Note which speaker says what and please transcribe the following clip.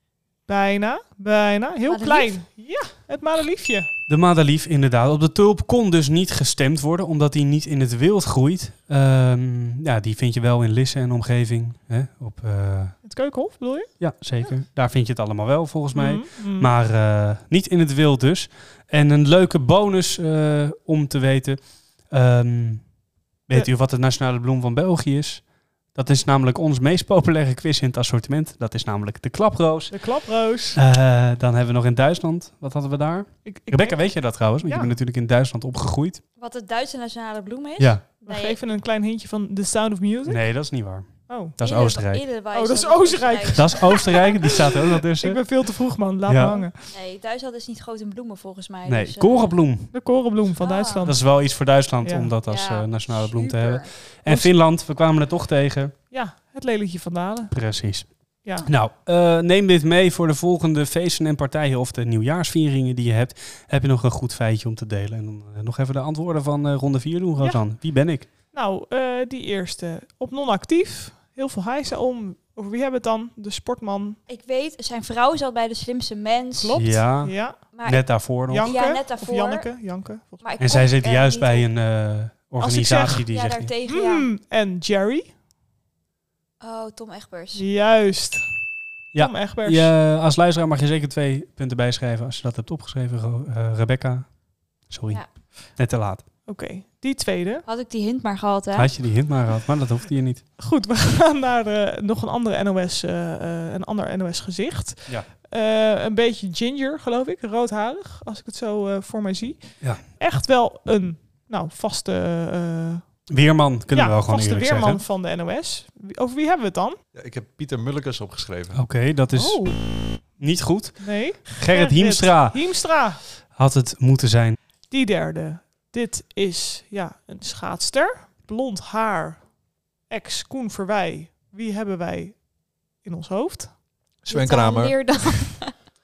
Speaker 1: Bijna, bijna. Heel
Speaker 2: Madelief?
Speaker 1: klein. Ja, het madeliefje.
Speaker 3: De madelief, inderdaad. Op de tulp kon dus niet gestemd worden, omdat die niet in het wild groeit. Ehm, ja, die vind je wel in Lisse en omgeving. Hè? Op, eh,
Speaker 1: Het keukenhof bedoel je?
Speaker 3: ja, zeker. Daar vind je het allemaal wel, volgens mij.
Speaker 1: Mhm, mhm.
Speaker 3: Maar eh, niet in het wild dus. En een leuke bonus eh, om te weten. Ehm, weet
Speaker 1: De-
Speaker 3: u wat de nationale bloem van België is? Dat is namelijk ons meest populaire quiz in het assortiment. Dat is namelijk de klaproos.
Speaker 1: De klaproos.
Speaker 3: Eh, dan hebben we nog in Duitsland. Wat hadden we daar?
Speaker 1: Ik, ik
Speaker 3: Rebecca,
Speaker 1: denk-
Speaker 3: weet je dat trouwens? Want
Speaker 1: Ja.
Speaker 3: je bent natuurlijk in Duitsland opgegroeid.
Speaker 2: Wat de Duitse nationale bloem is.
Speaker 3: Ja.
Speaker 1: We geven een klein hintje van The Sound of Music.
Speaker 3: Nee, dat is niet waar.
Speaker 1: Oh,
Speaker 3: Dat is
Speaker 2: Edelwe-
Speaker 3: Oostenrijk.
Speaker 2: Edelweiss
Speaker 1: Oh, dat is
Speaker 2: ook
Speaker 1: Oostenrijk.
Speaker 3: Dat is Oostenrijk. Die staat er ook nog
Speaker 1: ik
Speaker 3: tussen.
Speaker 1: ben veel te vroeg, man. Laat
Speaker 3: Dus, eh, Ja.
Speaker 1: me hangen.
Speaker 2: Nee, Duitsland is niet groot in bloemen volgens mij.
Speaker 3: Nee,
Speaker 2: dus, eh,
Speaker 3: korenbloem.
Speaker 1: De korenbloem van
Speaker 2: Ah.
Speaker 1: Duitsland.
Speaker 3: Dat is wel iets voor Duitsland
Speaker 1: Ja.
Speaker 3: om dat als
Speaker 2: ja,
Speaker 3: eh, nationale bloem te
Speaker 2: super.
Speaker 3: hebben. En Finland, we kwamen er toch tegen.
Speaker 1: Ja, het lelietje van Dalen.
Speaker 3: Precies.
Speaker 1: Ja.
Speaker 3: Nou, eh, neem dit mee voor de volgende feesten en partijen of de nieuwjaarsvieringen die je hebt. Heb je nog een goed feitje om te delen? En dan eh, nog even de antwoorden van eh, ronde 4 doen,
Speaker 1: Ja.
Speaker 3: Rosan. Wie ben ik?
Speaker 1: Nou, eh, die eerste. Op non-actief. Heel veel hijsen om. Over wie hebben we het dan? De sportman.
Speaker 2: Ik weet, zijn vrouw zat bij de slimste mens.
Speaker 1: Klopt.
Speaker 3: Ja,
Speaker 1: Ja.
Speaker 2: Maar
Speaker 3: net daarvoor nog.
Speaker 2: Ja,
Speaker 1: Janke.
Speaker 2: net daarvoor.
Speaker 1: Of Janneke. Janke. volgens
Speaker 2: maar ik
Speaker 3: En zij
Speaker 2: kom
Speaker 3: zit
Speaker 2: er
Speaker 3: juist
Speaker 2: niet
Speaker 3: bij
Speaker 2: op.
Speaker 3: een eh,
Speaker 1: ik
Speaker 3: organisatie die
Speaker 2: Ja,
Speaker 3: zegt... niet-
Speaker 2: daartegen,
Speaker 1: mij.
Speaker 2: ja.
Speaker 1: Mm, En Jerry.
Speaker 2: Oh, Tom Egbers.
Speaker 1: Juist.
Speaker 3: Ja.
Speaker 1: Tom Egbers.
Speaker 3: Je, eh, als luisteraar mag je zeker twee punten bijschrijven als je dat hebt opgeschreven, Ro- eh, Rebecca. Sorry,
Speaker 2: Ja.
Speaker 3: net te laat.
Speaker 1: Oké. Die tweede.
Speaker 2: Had ik die hint maar gehad, hè?
Speaker 3: Had je die hint maar gehad, maar dat hoeft hier niet.
Speaker 1: Goed, we gaan naar eh, nog een andere NOS, eh, eh, een ander NOS gezicht.
Speaker 3: Ja.
Speaker 1: Eh, een beetje ginger, geloof ik. Roodharig, als ik het zo eh, voor mij zie.
Speaker 3: Ja.
Speaker 1: Echt wel een nou, vaste, eh,
Speaker 3: Weerman
Speaker 1: ja,
Speaker 3: kunnen we wel gewoon
Speaker 1: vaste
Speaker 3: eerlijk
Speaker 1: weerman
Speaker 3: zeggen.
Speaker 1: van de NOS. Wie- Over wie hebben we het dan?
Speaker 4: Ja, ik heb Pieter Mullekes opgeschreven.
Speaker 3: Oké, dat is
Speaker 1: Oh,
Speaker 3: niet goed.
Speaker 1: nee.
Speaker 3: Gerrit Hiemstra
Speaker 1: Hiemstra.
Speaker 3: had het moeten zijn.
Speaker 1: Die derde. Dit is ja, een schaatster. Blond haar. Ex Koen Verwij. Wie hebben wij in ons hoofd?
Speaker 4: Sven Kramer.
Speaker 2: Leerdam.